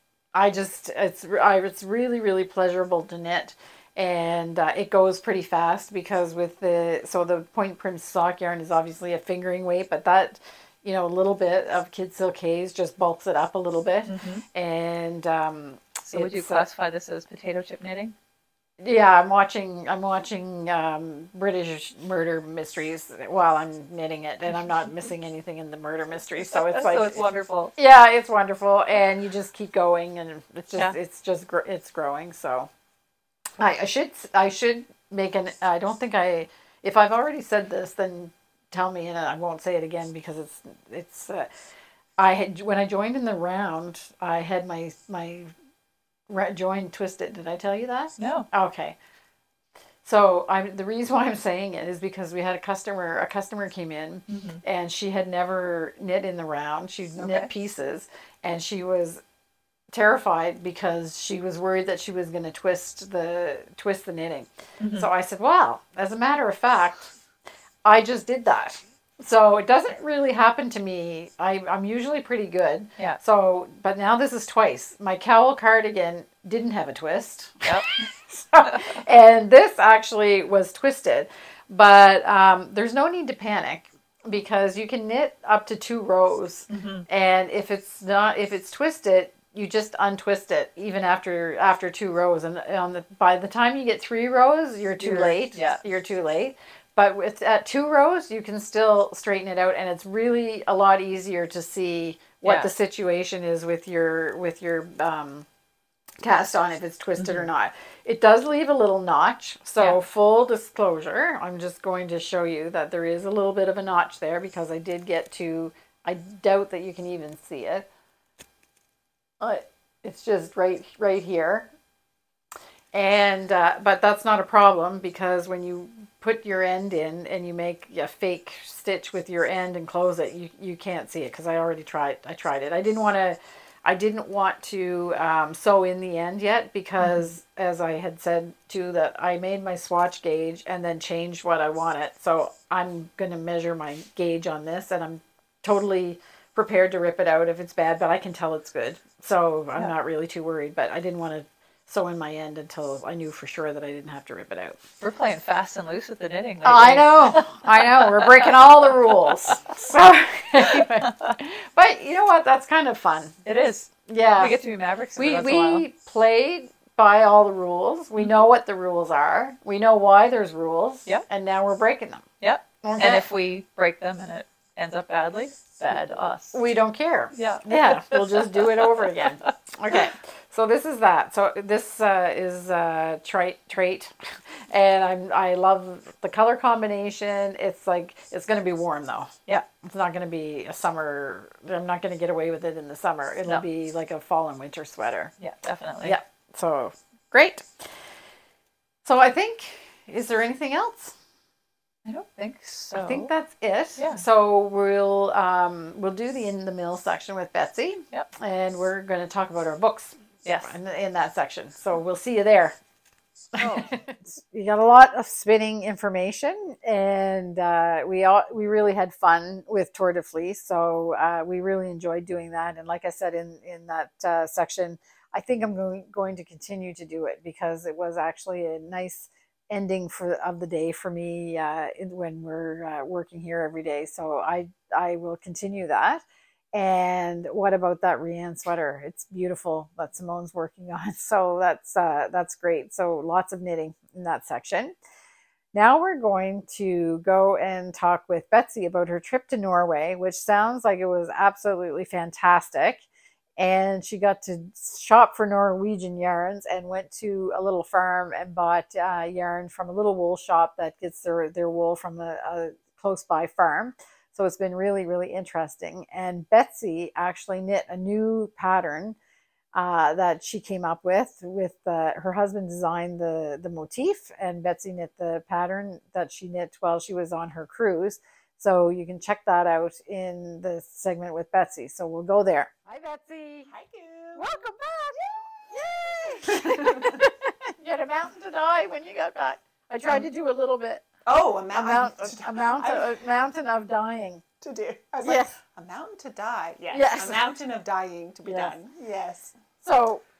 I just it's I, it's really really pleasurable to knit, and uh, it goes pretty fast because with the so the point prim sock yarn is obviously a fingering weight, but that you know a little bit of kid silk haze just bulks it up a little bit, and um, So would you uh, classify this as potato chip knitting? yeah, I'm watching. I'm watching um, British murder mysteries while I'm knitting it, and I'm not missing anything in the murder mystery. So it's like, so it's wonderful. yeah, it's wonderful, and you just keep going, and it's just, Yeah. it's just, gr- it's growing. So, I, I should, I should make an. I don't think I. If I've already said this, then tell me, and I won't say it again because it's, it's. Uh, I had when I joined in the round, I had my my re- join twisted. Did I tell you that? No. Okay. So I'm the reason why I'm saying it is because we had a customer. A customer came in, and she had never knit in the round. She Okay. knit pieces, and she was terrified because she was worried that she was going to twist the twist the knitting. So I said, "Well, as a matter of fact, I just did that." So it doesn't really happen to me. I, I'm usually pretty good. Yeah. So, but now this is twice. My cowl cardigan didn't have a twist. Yep. So- and this actually was twisted, but um, there's no need to panic because you can knit up to two rows, and if it's not if it's twisted, you just untwist it even after after two rows, and on the by the time you get three rows, you're too You're- late. yeah. you're too late. But with at two rows, you can still straighten it out, and it's really a lot easier to see what Yeah. the situation is with your with your um, cast on if it's twisted or not. It does leave a little notch. So Mm-hmm. Yeah. full disclosure, I'm just going to show you that there is a little bit of a notch there because I did get to. I doubt that you can even see it. Uh, it's just right right here. And uh, but that's not a problem because when you put your end in and you make a fake stitch with your end and close it, you you can't see it because I already tried. I tried it. I didn't want to. I didn't want to um, sew in the end yet because, as I had said too, that I made my swatch gauge and then changed what I wanted. So I'm going to measure my gauge on this, and I'm totally prepared to rip it out if it's bad, but I can tell it's good. So I'm Yeah. not really too worried. But I didn't want to sew in my end until I knew for sure that I didn't have to rip it out. We're playing fast and loose with the knitting. Lately. I know, I know. We're breaking all the rules. So, anyway. but you know what? That's kind of fun. It is. Yeah, We get to be Mavericks we once in a while. we played by all the rules. We mm-hmm. know what the rules are. We know why there's rules. Yep. And now we're breaking them. Yep. Okay. And if we break them and it ends up badly, bad us. we don't care. Yeah. Yeah, we'll just do it over again. Okay, so this is that. So this uh, is uh, Treit Treit, and I'm I love the color combination. It's like it's going to be warm though. Yeah. It's not going to be a summer. I'm not going to get away with it in the summer. It'll No. be like a fall and winter sweater. Yeah, definitely. Yeah. So great. So I think is there anything else? I don't think so. I think that's it. Yeah. So we'll um, we'll do the in the mill section with Betsy. Yep. And we're going to talk about our books. Yes. In, in that section. So we'll see you there. Oh. you got a lot of spinning information, and uh, we all we really had fun with Tour de Fleece. So uh, we really enjoyed doing that. And like I said in in that uh, section, I think I'm going going to continue to do it because it was actually a nice ending for of the day for me uh, when we're uh, working here every day. So I I will continue that. And what about that Rian sweater? It's beautiful that Simone's working on. So that's uh, that's great. So lots of knitting in that section. Now we're going to go and talk with Betsy about her trip to Norway, which sounds like it was absolutely fantastic. And she got to shop for Norwegian yarns and went to a little farm and bought uh, yarn from a little wool shop that gets their, their wool from a, a close by farm. So it's been really, really interesting. And Betsy actually knit a new pattern uh, that she came up with. With uh, her husband designed the the motif, and Betsy knit the pattern that she knit while she was on her cruise. So you can check that out in the segment with Betsy. So we'll go there. Hi, Betsy. Hi, Goo. Welcome back. Yay! you had a mountain to die when you got back. I tried to do a little bit. Oh, a, A, mount- mount, I- a, mountain, I- a mountain of dying. to do. I was Yes. like, a mountain to die. Yes. Yes. A mountain of dying to be Yes. done. Yes. So